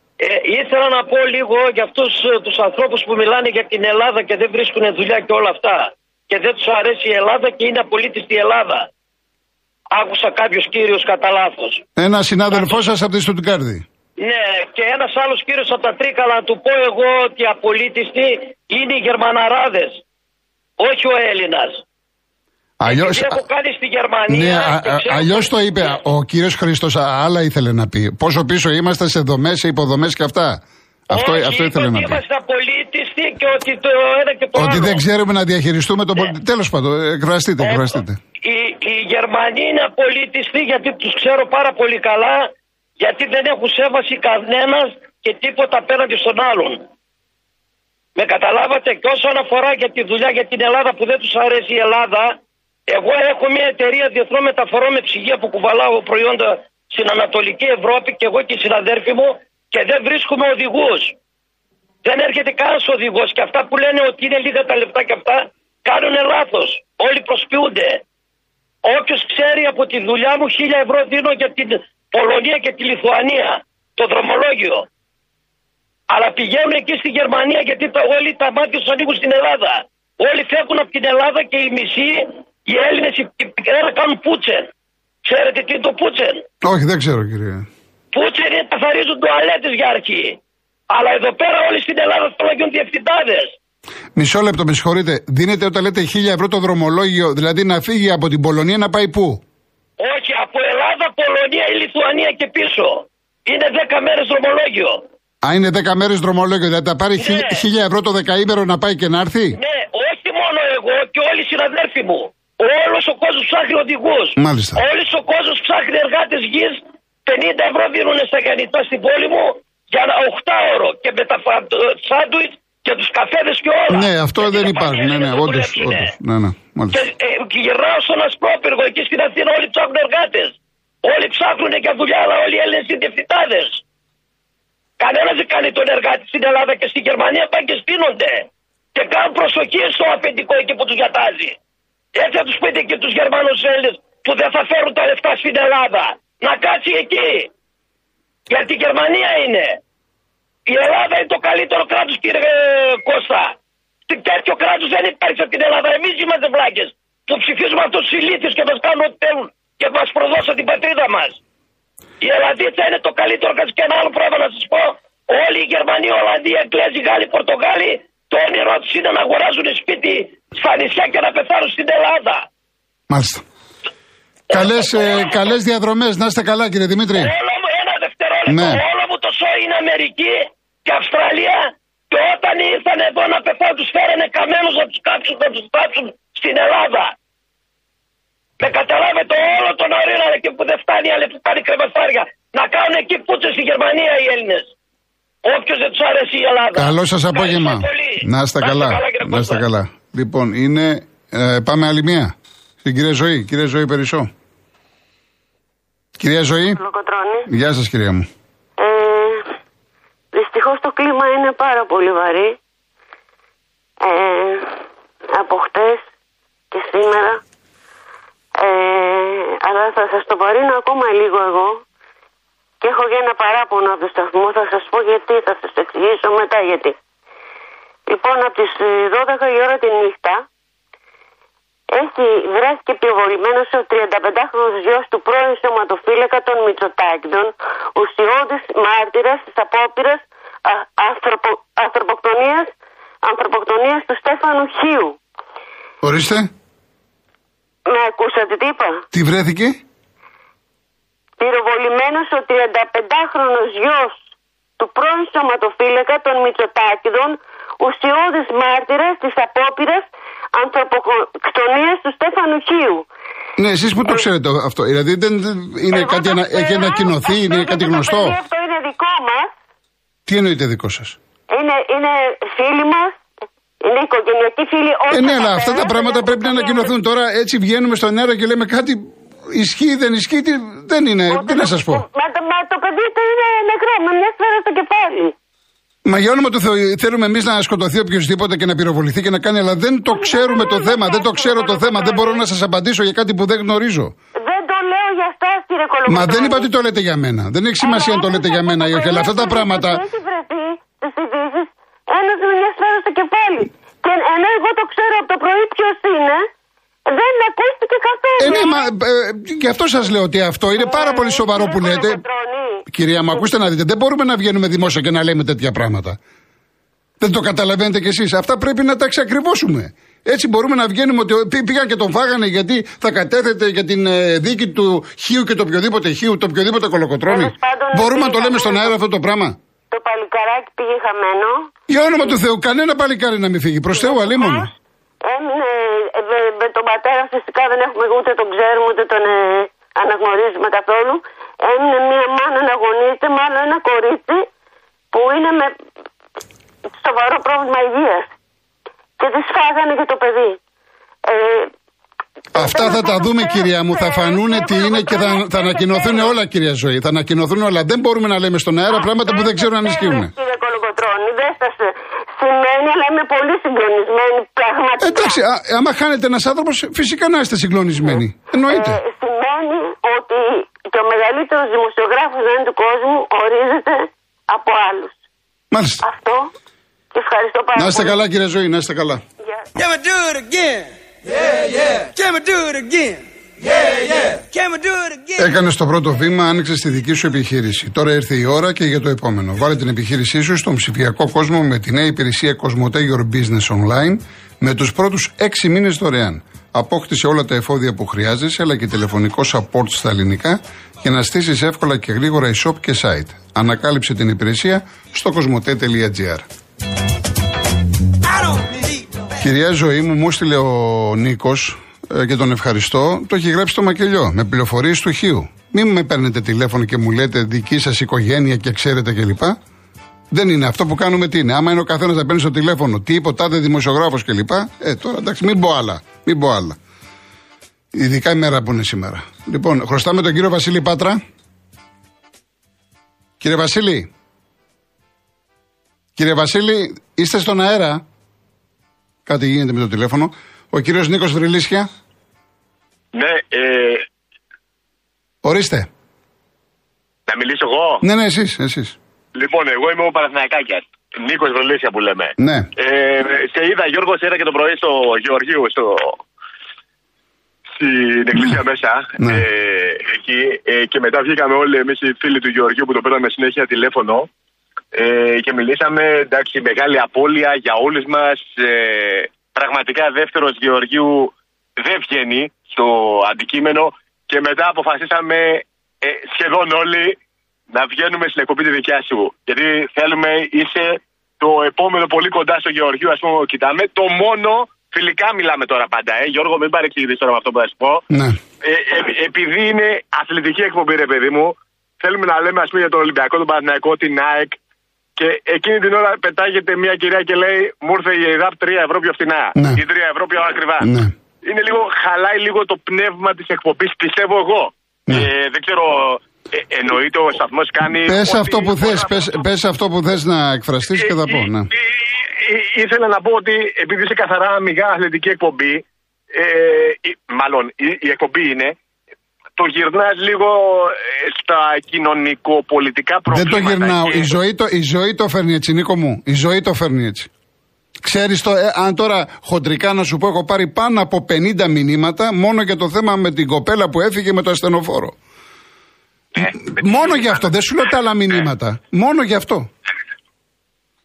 Ε, ήθελα να πω λίγο για αυτούς ε, τους ανθρώπους που μιλάνε για την Ελλάδα και δεν βρίσκουν δουλειά και όλα αυτά. Και δεν τους αρέσει η Ελλάδα και είναι απολύτιστη η Ελλάδα. Άκουσα κάποιο κύριο κατά λάθος. Ένα συνάδελφό σας από τη Στουτγκάρδη. Ναι, και ένας άλλος κύριος από τα Τρίκαλα να του πω εγώ ότι απολύτιστοι είναι οι Γερμαναράδες. Όχι ο Έλληνας. Αλλιώ. έχω κάνει στη Γερμανία. Ναι, αλλιώς το είπε. Ο κύριος Χρήστο άλλα ήθελε να πει. Πόσο πίσω είμαστε σε δομές, σε υποδομές και αυτά. Αυτό, Όχι, αυτό ήθελε να πει. Είμαστε απολύτιστοι και ότι το ένα και το ότι άλλο. Ότι δεν ξέρουμε να διαχειριστούμε τον ναι. πολιτισμό. Τέλος πάντων, εκφραστείτε, εκφραστείτε. Οι, οι Γερμανοί είναι απολύτιστοι γιατί τους ξέρω πάρα πολύ καλά γιατί δεν έχουν σέβαση κανένας και τίποτα απέναντι στον άλλον. Με καταλάβατε και όσον αφορά για τη δουλειά για την Ελλάδα που δεν τους αρέσει η Ελλάδα, εγώ έχω μια εταιρεία διεθνών μεταφορών με ψυγεία που κουβαλάω προϊόντα στην Ανατολική Ευρώπη και εγώ και οι συναδέρφοι μου και δεν βρίσκουμε οδηγούς. Δεν έρχεται κανένας οδηγός και αυτά που λένε ότι είναι λίγα τα λεπτά και αυτά κάνουν λάθος. Όλοι προσποιούνται. Όποιος ξέρει από τη δουλειά μου, χίλια ευρώ δίνω για την Πολωνία και τη Λιθουανία, το δρομολόγιο. Αλλά πηγαίνουν εκεί στη Γερμανία γιατί το, όλοι τα μάτια τους ανοίγουν στην Ελλάδα. Όλοι φεύγουν από την Ελλάδα και οι μισοί, οι Έλληνες, να κάνουν πούτσεν. Ξέρετε τι είναι το πούτσεν; Όχι, δεν ξέρω κύριε. Πούτσεν είναι καθαρίζουν τουαλέτες για αρχή. Αλλά εδώ πέρα όλοι στην Ελλάδα θέλουν να γίνουν διευθυντάδες. Μισό λεπτό, με συγχωρείτε. Δίνετε όταν λέτε χίλια ευρώ το δρομολόγιο, δηλαδή να φύγει από την Πολωνία να πάει πού; Όχι, από Ελλάδα, Πολωνία ή Λιθουανία και πίσω. Είναι 10 μέρες δρομολόγιο. Α, είναι 10 μέρες δρομολόγιο, δηλαδή θα πάρει ναι. ευρώ το δεκαήμερο να πάει και να έρθει; Ναι, όχι μόνο εγώ και όλοι οι συναδέλφοι μου. Όλος ο κόσμος ψάχνει οδηγούς. Μάλιστα. Όλος ο κόσμος ψάχνει εργάτες γης. 50 ευρώ δίνουν στα γεννητά στην πόλη μου για ένα 8 ώρο και με τα σάντουιτς και τους καφέδες και όλα. Ναι, αυτό δεν υπάρχει. Ναι, ναι, όντως. Ναι, ναι, και, ε, και γυρνάω στον Ασπρόπυργο εκεί στην Αθήνα όλοι ψάχνουν εργάτες. Όλοι ψάχνουν για δουλειά, αλλά όλοι οι Έλληνες είναι διευθυντάδες. Κανένας δεν κάνει τον εργάτη στην Ελλάδα και στην Γερμανία πάνε και στείνονται. Και κάνουν προσοχή στο αφεντικό εκεί που τους γιατάζει. Έτσι θα τους πείτε και τους Γερμανούς Έλληνες που δεν θα φέρουν τα λεφτά στην Ελλάδα. Να κάτσει εκεί. Γιατί η Γερμανία είναι. Η Ελλάδα είναι το καλύτερο κράτος, κύριε Κώστα. Τέτοιο κράτος δεν υπάρχει στην Ελλάδα. Εμείς είμαστε βλάκες. Που ψηφίζουμε αυτούς τους ηλίθιους και μας κάνουν ό,τι θέλουν και μα προδώσαν την πατρίδα μας. Η Ελλαδίτσα είναι το καλύτερο κράτο. Και ένα άλλο πράγμα να σας πω. Όλοι οι Γερμανοί, Ολλανδοί, Εγγλέζοι, Γάλλοι, Πορτογάλοι, το όνειρό τους είναι να αγοράζουν σπίτι στα νησιά και να πεθάνουν στην Ελλάδα. Μάλιστα. Καλές, ε, καλές διαδρομές. Να είστε καλά κύριε Δημήτρη. Όλο μου, ένα δευτερόλεπτο. Ναι. Όλο μου το σώμα είναι Αμερική και Αυστραλία και όταν ήρθαν εδώ να πεθάνουν τους φέρανε καμένους να τους κάψουν, να τους κάψουν στην Ελλάδα. Με καταλάβετε όλο τον ορίζοντα εκεί που δεν φτάνει, αλλά που κάνει κρεβαστάρια. Να κάνουν εκεί πούτσες στη Γερμανία οι Έλληνες. Όποιος δεν τους αρέσει η Ελλάδα. Καλό σας απόγευμα. Ευχαριστώ πολύ. Να είστε καλά. κύριε Να είστε Κώστα. καλά. Λοιπόν, είναι. ε, πάμε άλλη μία. Στην κυρία Ζωή. Κυρία Ζωή Περισσό. Κυρία Ζωή. Λοκοτρώνη. Γεια σας, κυρία μου. Ε, Δυστυχώς το κλίμα είναι πάρα πολύ βαρύ. Ε, από χτες και σήμερα. Ε, αλλά θα σας το βαρύνω ακόμα λίγο εγώ. Και έχω και ένα παράπονο από το σταθμό. Θα σας πω γιατί, θα σας εξηγήσω μετά γιατί. Λοιπόν, από τις ε, 12 η ώρα τη νύχτα έχει βρέθηκε πυροβολημένο ο 35χρονο γιος του πρώην σωματοφύλακα των Μητσοτάκηδων, ουσιώδη μάρτυρας της απόπειρας ανθρωπο, ανθρωποκτονίας ανθρωποκτονίας του Στέφανου Χίου. Ορίστε. Με ακούσατε τι είπα. Τι βρέθηκε; Πυροβολημένος ο 35χρονο γιος του πρώην σωματοφύλακα των Μητσοτάκηδων, ουσιώδης μάρτυρας της απόπειρας ανθρωποκτονίας του Στέφανου Χίου. Ναι, εσείς που το ξέρετε αυτό. Δηλαδή δεν δεν είναι Εγώ κάτι το ανα, ξέρω, έχει ανακοινωθεί, είναι αυτό κάτι το γνωστό. παιδί Αυτό είναι δικό μας. Τι εννοείται δικό σας; Είναι, είναι φίλοι μας. Είναι οικογενειακοί φίλοι. Ε, όχι ναι, ο αλλά αυτά τα πατέρας, πράγματα δεν πρέπει να έχουν ανακοινωθούν. Τώρα έτσι βγαίνουμε στον αέρα και λέμε κάτι. Ισχύει, δεν ισχύει, τι, δεν είναι. Ούτε Τι να το- σας πω; Μα, το- μα το παιδί του είναι νεκρό, με μια σφαίρα στο κεφάλι. Μα για όνομα του Θεού, θέλουμε εμείς να σκοτωθεί οποιοδήποτε και να πυροβοληθεί και να κάνει, αλλά δεν το ξέρουμε το θέμα. Δεν το ξέρω το θέμα. Δεν μπορώ να σας απαντήσω για κάτι που δεν γνωρίζω. Δεν το λέω για εσάς, κύριε Κολοκοτρώνη. Μα δεν είπα ότι το λέτε για μένα. Δεν έχει σημασία αν το λέτε για μένα ή όχι. Αλλά αυτά τα πράγματα. Έχει βρεθεί στι ειδήσει ένα με μια σφαίρα στο κεφάλι. Και ενώ εγώ το ξέρω από το πρωί ποιο είναι, δεν ακούστηκε καθόλου. Ε, ναι, μα ε, γι' αυτό σας λέω ότι αυτό είναι πάρα πολύ σοβαρό που Κύριε λέτε. Κολοκοτρώνη, Κυρία μου, ακούστε να δείτε, δεν μπορούμε να βγαίνουμε δημόσια και να λέμε τέτοια πράγματα. Δεν το καταλαβαίνετε κι εσείς. Αυτά πρέπει να τα εξακριβώσουμε. Έτσι μπορούμε να βγαίνουμε ότι πή- πήγαν και τον φάγανε γιατί θα κατέθετε για την ε, δίκη του Χίου και το οποιοδήποτε Χίου, το οποιοδήποτε κολοκοτρόνη. Τέλος πάντων, Μπορούμε να το πήγε λέμε στον χαμένο. αέρα αυτό το πράγμα; Το παλικαράκι πήγε χαμένο. Για όνομα του Θεού, κανένα παλικάρι να μην φύγει. Προς Θεού, αλίμονο. Έμεινε ε, με, με τον πατέρα φυσικά δεν έχουμε ούτε τον ξέρουμε ούτε τον ε, αναγνωρίζουμε καθόλου. Έμεινε μια μάνα να αγωνίζεται με άλλο ένα κορίτσι που είναι με σοβαρό πρόβλημα υγείας. Και της φάγανε και το παιδί. Ε, Αυτά θα τα δούμε, κυρία μου. Θα φανούν τι είναι και θα, θα ανακοινωθούν όλα, κυρία Ζωή. Θα ανακοινωθούν όλα. Δεν μπορούμε να λέμε στον αέρα πράγματα που δεν ξέρουν αν ισχύουν. Κύριε Κολοκοτρώνη, δεν σας σημαίνει, αλλά είμαι πολύ συγκλονισμένη πραγματικά. Εντάξει, α, άμα χάνεται ένας άνθρωπος, φυσικά να είστε συγκλονισμένοι. Εννοείται. Ε, σημαίνει ότι και ο μεγαλύτερο δημοσιογράφο δεν του κόσμου ορίζεται από άλλους. Μάλιστα. Αυτό και ευχαριστώ πάρα Να είστε πολύ. καλά, κύριε Ζωή, να είστε καλά. Γεια. Can we do it again? Yeah, yeah. Can we do it again? Yeah, yeah. Can we do it again? Έκανε το πρώτο βήμα, άνοιξε τη δική σου επιχείρηση. Τώρα ήρθε η ώρα και για το επόμενο. Βάλε την επιχείρησή σου στον ψηφιακό κόσμο με τη νέα υπηρεσία Cosmote Your Business Online με τους πρώτους 6 μήνες δωρεάν. Απόκτησε όλα τα εφόδια που χρειάζεσαι, αλλά και τηλεφωνικό support στα ελληνικά για να στήσεις εύκολα και γρήγορα e-shop και site. Ανακάλυψε την υπηρεσία στο cosmote.gr. Κυρία Ζωή μου, μου έστειλε ο Νίκος και τον ευχαριστώ. Το έχει γράψει το μακελιό με πληροφορίες του Χίου. Μην με παίρνετε τηλέφωνο και μου λέτε δική σας οικογένεια και ξέρετε κλπ. Δεν είναι αυτό που κάνουμε τι είναι. Άμα είναι ο καθένας να παίρνει στο τηλέφωνο, τι είπε ο τάδε δημοσιογράφος κλπ. Ε, τώρα εντάξει, μην πω άλλα. Μην πω άλλα. Ειδικά η μέρα που είναι σήμερα. Λοιπόν, χρωστάμε τον κύριο Βασίλη Πάτρα. Κύριε Βασίλη. Κύριε Βασίλη, είστε στον αέρα. Κάτι γίνεται με το τηλέφωνο. Ο κύριος Νίκος Βρυλίσια. Ναι, ε, Ορίστε. να μιλήσω εγώ; Ναι, ναι, εσείς, εσείς. Λοιπόν, εγώ είμαι ο Παναθηναϊκάκιας. Νίκος Βρολίσια που λέμε. Ναι. Ε, σε είδα Γιώργο Σέρα και το πρωί στο Γεωργίου, στο, στην εκκλησία μέσα. Ναι. Ε, εκεί. Ε, και μετά βγήκαμε όλοι εμείς οι φίλοι του Γεωργίου που το παίρναμε συνέχεια τηλέφωνο. Ε, και μιλήσαμε, εντάξει, μεγάλη απώλεια για όλους μας. Ε, πραγματικά δεύτερος Γεωργίου δεν βγαίνει στο αντικείμενο και μετά αποφασίσαμε ε, σχεδόν όλοι να βγαίνουμε στην εκπομπή τη δικιά σου. Γιατί θέλουμε, είσαι το επόμενο πολύ κοντά στο Γεωργίου, ας πούμε, κοιτάμε. Το μόνο, φιλικά μιλάμε τώρα πάντα, ε. Γιώργο, μην παρεξηγηθείς τώρα με αυτό που θα σου πω. Ναι. Ε, ε, επειδή είναι αθλητική εκπομπή, ρε παιδί μου, θέλουμε να λέμε, ας πούμε, για τον Ολυμπιακό, τον Παναθηναϊκό, την ΑΕΚ Και εκείνη την ώρα πετάγεται μια κυρία και λέει Μου ήρθε η ΕΔΑΠ 3 ευρώ πιο φθηνά. Ναι. Ή 3 ευρώ πιο ακριβά. Ναι. Είναι λίγο, χαλάει λίγο το πνεύμα της εκπομπής, πιστεύω εγώ. Ναι. Ε, δεν ξέρω, ε, εννοείται ο σταθμός κάνει. Πες ό,τι αυτό που μπορεί θες, να- πες, πες αυτό που θες να εκφραστείς και θα πω. Ναι. Ή- ή- ή- Ήθελα να πω ότι επειδή είσαι καθαρά αμυγά αθλητική εκπομπή, ε, ή- μάλλον η, η εκπομπή είναι, το γυρνάς λίγο ε, στα κοινωνικο-πολιτικά Δεν προβλήματα. το γυρνάω. και- Η ζωή το, η ζωή το φέρνει έτσι, Νίκο μου. Η ζωή το φέρνει έτσι. Ξέρεις το, ε, αν τώρα χοντρικά να σου πω, έχω πάρει πάνω από 50 μηνύματα μόνο για το θέμα με την κοπέλα που έφυγε με το ασθενοφόρο. Ναι, Μόνο γι' αυτό, δεν σου λέω τα άλλα μηνύματα. Μόνο γι' αυτό.